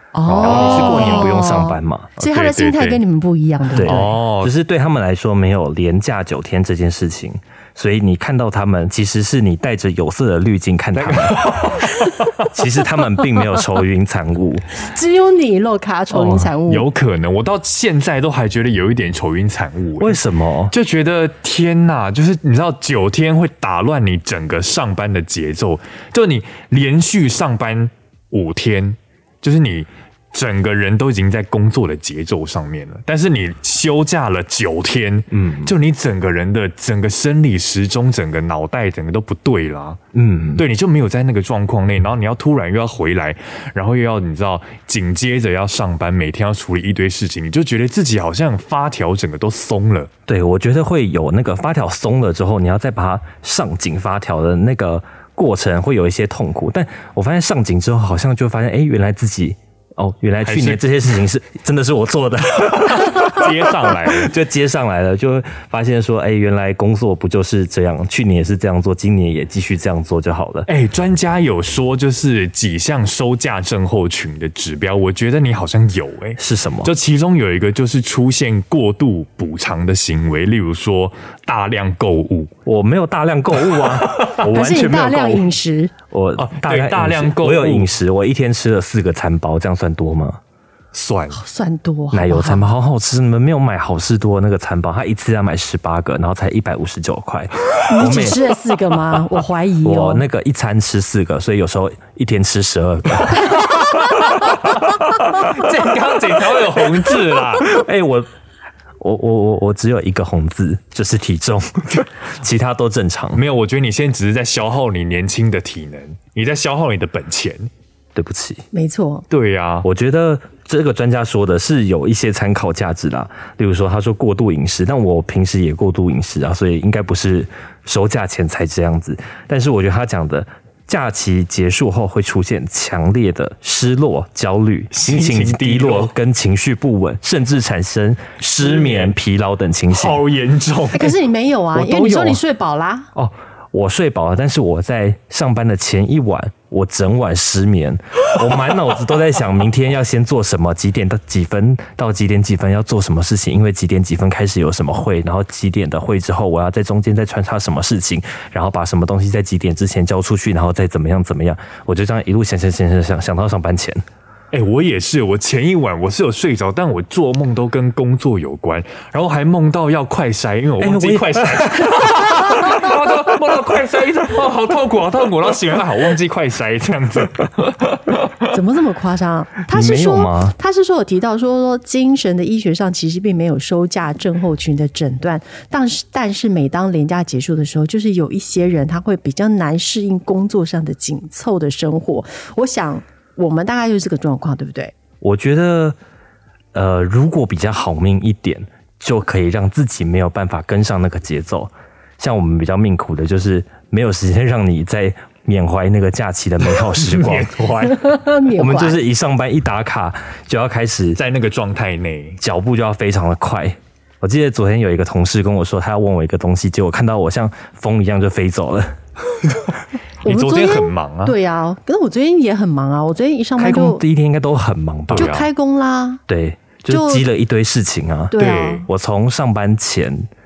然后哦，你是过年不用上班哦嘛，所以他的心态跟你们不一样，对不对，对？哦只是对他们来说没有连假九天这件事情，所以你看到他们，其实是你带着有色的滤镜看他们，其实他们并没有愁云惨雾，只有你肉咖愁云惨哦雾，有可能，我到现在都还觉得有一点愁云惨雾、为欸，什么？就觉得天呐，就是你知道九天会打乱你整个上班的节奏，就你连续上班五天，就是你整个人都已经在工作的节奏上面了，但是你休假了九天，嗯，就你整个人的整个生理时钟、整个脑袋、整个都不对啦、嗯，对，你就没有在那个状况内，然后你要突然又要回来，然后又要你知道，紧接着要上班，每天要处理一堆事情，你就觉得自己好像发条整个都松了，对，我觉得会有那个发条松了之后，你要再把它上紧发条的那个过程会有一些痛苦，但我发现上紧之后，好像就发现，哎，原来自己。哦，原来去还年是这些事情是真的是我做的，接上来了。就接上来了，就发现说，哎、原来工作不就是这样？去年也是这样做，今年也继续这样做就好了。哎，专家有说就是几项收假症候群的指标，我觉得你好像有哎、是什么？就其中有一个就是出现过度补偿的行为，例如说大量购物我没有大量购物啊，我还完是你全没有大量购物饮。食？我哦对大量饮食大量购物我有饮食，我一天吃了四个餐包，这样算多吗？算 算多，奶油餐吗？包好好吃，你们没有买好事多那个餐包，它一次要买十八个，然后才一百五十九块。 你只吃了四个吗？我怀疑我哦。那个一餐吃四个，所以有时候一天吃十二个。健康检查有红字啦， 哎、我我我我我只有一个红字，就是体重， 其他都正常。没有，我觉得你现在只是在消耗你年轻的体能，你在消耗你的本钱。对不起，没错，对呀、啊，我觉得这个专家说的是有一些参考价值啦。例如说，他说过度饮食，但我平时也过度饮食啊，所以应该不是收假前才这样子。但是我觉得他讲的。假期结束后会出现强烈的失落、焦虑、心情情低低落落跟情绪不稳，甚至产生失眠、疲劳等情形。好严重哎，可是你没有啊，我都因为你说有啊你睡饱啦，哦，我睡饱了，但是我在上班的前一晚，我整晚失眠，我满脑子都在想明天要先做什么，几点到几分到几点几分要做什么事情，因为几点几分开始有什么会，然后几点的会之后，我要在中间再穿插什么事情，然后把什么东西在几点之前交出去，然后再怎么样怎么样，我就这样一路想想想想想想到上班前。哎、我也是，我前一晚我是有睡着，但我做梦都跟工作有关，然后还梦到要快筛，因为我忘哎我记也 快筛，然后就梦到快筛，一直哦好痛苦，好痛苦，然后醒来好啊忘记快筛这样 子。怎么这么夸张？啊他是没有说吗，他是说有提到说说精神的医学上其实并没有收假症候群的诊断，但是但是每当年假结束的时候，就是有一些人他会比较难适应工作上的紧凑的生活。我想我们大概就是这个状况，对不对？我觉得，呃，如果比较好命一点，就可以让自己没有办法跟上那个节奏。像我们比较命苦的，就是没有时间让你在缅怀那个假期的美好时光 缅。怀缅怀我们就是一上班一打卡就要开始，在那个状态内，脚步就要非常的快。我记得昨天有一个同事跟我说，他要问我一个东西，结果看到我像风一样就飞走了。我你们昨天很忙啊，对啊，可是我昨天也很忙啊，我昨天一上开班工啊就第一天应该都很忙吧？就对啊开工啦，对，就就积了一堆事情啊。对对啊，我从上班前，